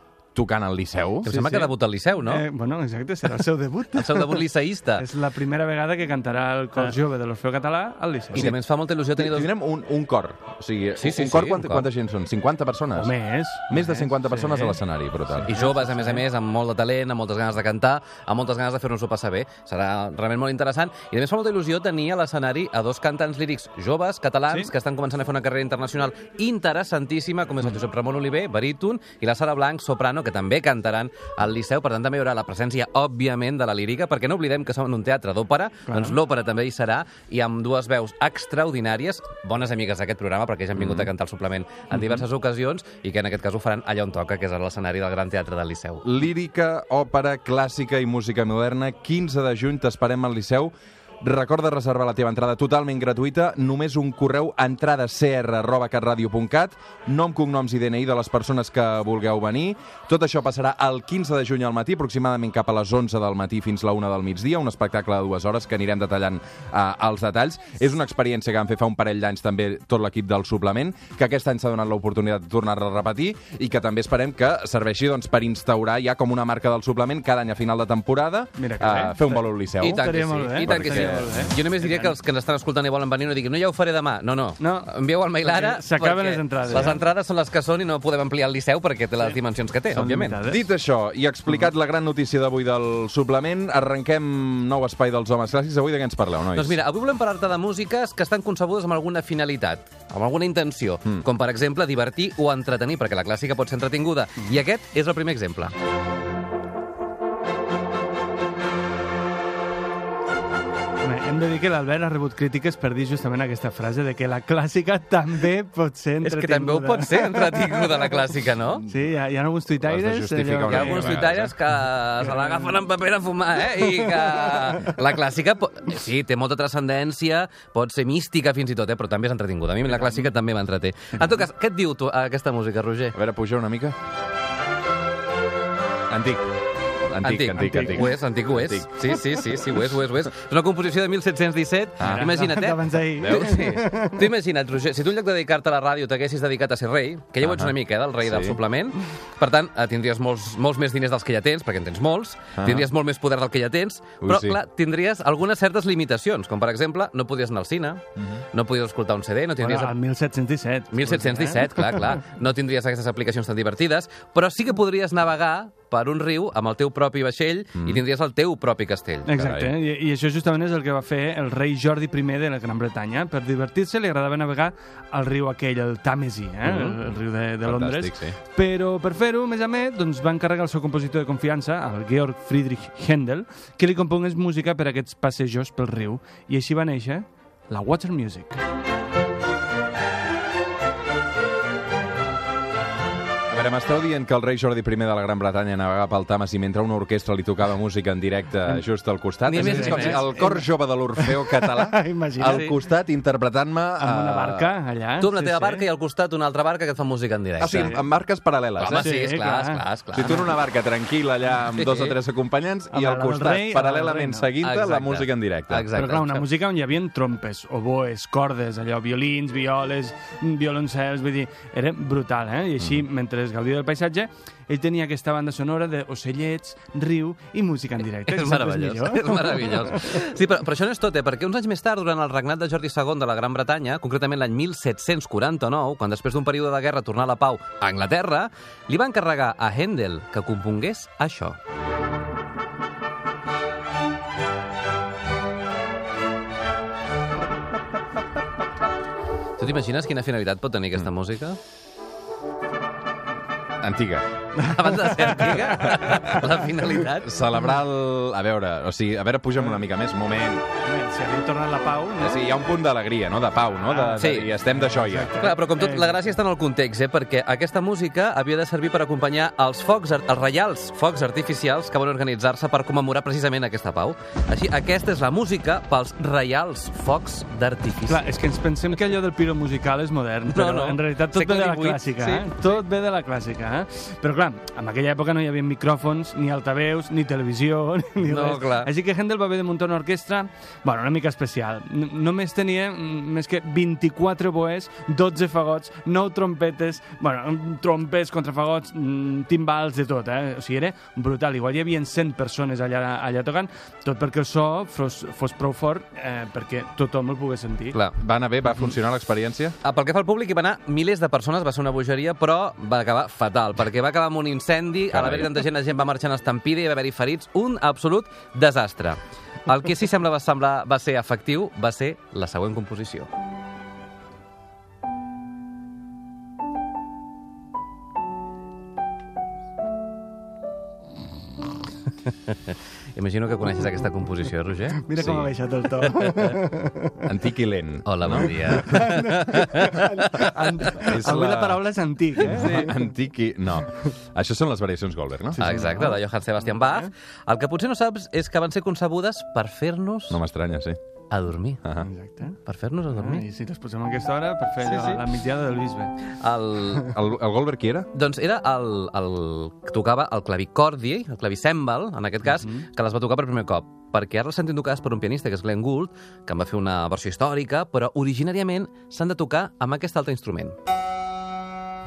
tocant al Liceu? Que em sembla sí. que debuta al Liceu, no? Eh, bueno, exacte, serà el seu debut. El seu debut liceísta. És la primera vegada que cantarà el cor jove de l'Orfeo Català al Liceu. I també ens fa molta il·lusió tenir dos... Tindrem un, un cor. O sigui, Sí, sí, un cor, sí, quanta, un cor. quanta gent són? 50 persones? O més. Més de 50 persones sí. a l'escenari, brutal. I joves, a més a més, amb molt de talent, amb moltes ganes de cantar, amb moltes ganes de fer-nos-ho passar bé. Serà realment molt interessant. I a més fa molta il·lusió tenir a l'escenari a dos cantants lírics joves, catalans, Sí. que estan començant a fer una carrera internacional interessantíssima, com és el Josep Ramon Oliver, baríton, i la Sara Blanc, soprano, piano, que també cantaran al Liceu, per tant també hi haurà la presència, òbviament, de la lírica, perquè no oblidem que som en un teatre d'òpera, doncs l'òpera també hi serà, i amb dues veus extraordinàries, bones amigues d'aquest programa, perquè ja han vingut a cantar el suplement en diverses ocasions, i que en aquest cas ho faran allà on toca, que és a l'escenari del Gran Teatre del Liceu. Lírica, òpera, clàssica i música moderna. 15 de juny t'esperem al Liceu. Recorda reservar la teva entrada totalment gratuïta, només un correu entradacr.catradio.cat, nom, cognoms i DNI de les persones que vulgueu venir. Tot això passarà el 15 de juny al matí, aproximadament cap a les 11 del matí fins la 1 del migdia, un espectacle de dues hores que anirem detallant eh, els detalls. És una experiència que vam fer fa un parell d'anys també tot l'equip del suplement, que aquest any s'ha donat l'oportunitat de tornar-la a repetir i que també esperem que serveixi doncs, per instaurar ja com una marca del suplement cada any a final de temporada Mira que eh, fer un al Liceu. I tant que sí, i tant que sí. Bé. Jo només diria que els que ens estan escoltant i volen venir no diguin, no, ja ho faré demà. No, no. No. Envieu el mail ara. S'acaben les entrades, Les eh? entrades són les que són i no podem ampliar el Liceu perquè té les dimensions que té, Són òbviament. limitades. Dit això, i explicat la gran notícia d'avui del suplement, arrenquem nou espai dels homes clàssics. Avui de què ens parleu, nois? Doncs mira, avui volem parlar-te de músiques que estan concebudes amb alguna finalitat, amb alguna intenció, mm. com per exemple divertir o entretenir, perquè la clàssica pot ser entretinguda. I aquest és el primer exemple. Hem de dir que l'Albert ha rebut crítiques per dir justament aquesta frase de que la clàssica també pot ser És entretinguda. que també ho pot ser entretinguda, la clàssica, no? Sí, hi ha, hi ha alguns tuitaires... Allò Hi ha alguns tuitaires que se l'agafen en paper a fumar, eh? I que la clàssica, po- sí, té molta transcendència, pot ser mística fins i tot, eh? però també és entretinguda. A mi la clàssica també m'entreté. En tot cas, què et diu tu, aquesta música, Roger? A veure, puja una mica. Antic. Antic, antic, antic. Ho és, antic ho és. Antic. Sí, sí, sí, sí, ho és, ho és, ho és. És una composició de 1717. Ah. Imagina't, eh? D'abans d'ahir. Veus? Sí. Tu imagina't, Roger, si tu en lloc de dedicar-te a la ràdio t'haguessis dedicat a ser rei, que ja ho ets una mica, eh, del rei Sí. del suplement, per tant, eh, tindries molts, molts més diners dels que ja tens, perquè en tens molts, Ah. tindries molt més poder del que ja tens, Ui, però, sí. clar, tindries algunes certes limitacions, com, per exemple, no podies anar al cine, no podies escoltar un CD, no tindries... Bueno, al 1717. 1717, clar, clar. No tindries aquestes aplicacions tan divertides, però sí que podries navegar per un riu amb el teu propi vaixell i tindries el teu propi castell. Exacte, Carai. I, i això justament és el que va fer el rei Jordi I de la Gran Bretanya. Per divertir-se li agradava navegar al riu aquell, el Tàmesi, eh? el, el riu de, de Londres. Fantàstic, sí. Però per fer-ho, més a més, doncs, va encarregar el seu compositor de confiança, el Georg Friedrich Händel, que li compongués música per a aquests passejos pel riu. I així va néixer la Water Music. A veure, m'esteu dient que el rei Jordi I de la Gran Bretanya navegava pel Tàmesi mentre una orquestra li tocava música en directe just al costat? Ni És, més és ni com si el cor jove de l'Orfeo català Imagina't. al costat interpretant-me... Amb una eh, barca, allà. Tu amb la teva sí. barca i al costat una altra barca que et fa música en directe. O sigui, amb marques paral·leles, Home, eh? sí, esclar, clar. esclar, esclar. Si tu en una barca tranquil·la allà amb dos o tres acompanyants i al costat, paral·lelament seguint-te, la música en directe. Exacte. Però clar, una música on hi havia trompes, oboes, cordes, allò, violins, violes, violoncels, vull dir, era brutal, eh? I així, mentre es gaudia del paisatge, ell tenia aquesta banda sonora d'ocellets, riu i música en directe. És sempre meravellós, és meravellós. Sí, però, però això no és tot, eh? perquè uns anys més tard, durant el regnat de Jordi II de la Gran Bretanya, concretament l'any 1749, quan després d'un període de guerra tornà la pau a Anglaterra, li va encarregar a Händel que compongués això. Tu t'imagines quina finalitat pot tenir aquesta música? Antiga. Abans de ser antiga, la finalitat... Celebrar el... A veure, o sigui, a veure, puja'm una mica més, moment. Si havia tornat la pau, no? Sí, hi ha un punt d'alegria, no?, de pau, no? De, Sí. de, I estem de joia. Clar, però com tot, la gràcia està en el context, eh? perquè aquesta música havia de servir per acompanyar els focs, els reials focs artificials que van organitzar-se per commemorar precisament aquesta pau. Així, aquesta és la música pels reials focs d'artifici. Clar, és que ens pensem que allò del piro musical és modern, No, però no. en realitat tot Segle ve de la clàssica, sí. eh? Tot ve de la clàssica, eh? Però clar, en aquella època no hi havia micròfons, ni altaveus, ni televisió, ni No, res. clar. Així que Händel va haver de muntar una orquestra, bueno, una mica especial. N només tenia mm, més que 24 boes, 12 fagots, 9 trompetes, bueno, trompes, contrafagots, mm, timbals, de tot, eh? O sigui, era brutal. Igual hi havia 100 persones allà, allà tocant, tot perquè el so fos, fos prou fort eh, perquè tothom el pogués sentir. Clar. Va anar bé? Va funcionar l'experiència? Ah, Pel que fa al públic, hi va anar milers de persones, va ser una bogeria, però va acabar fatal, perquè va acabar amb un incendi, Carai. a l'haver-hi tanta gent, la gent va marxar en estampida i va haver-hi ferits. Un absolut desastre. El que sí sembla va, semblar, va ser efectiu va ser la següent composició. Imagino que coneixes aquesta composició, Roger. Mira com Sí. ha baixat el to. Antic i lent. Hola, bon dia. És Avui la- la paraula és antic, eh? Sí. Antic i... No. Això són les variacions Goldberg, no? Ah, Exacte, de Johann Sebastian Bach. El que potser no saps és que van ser concebudes per fer-nos No m'estranya, sí. A dormir. Ah. Exacte. Per fer-nos a Ah, dormir. I si les posem a aquesta hora per fer allò, la migdiada del bisbe. El, El, el Goldberg qui era? Doncs era el, el que tocava el clavicordi, el clavicèmbal, en aquest cas, que les va tocar per primer cop. Perquè ara les sentim tocades per un pianista, que és Glenn Gould, que en va fer una versió històrica, però originàriament s'han de tocar amb aquest altre instrument.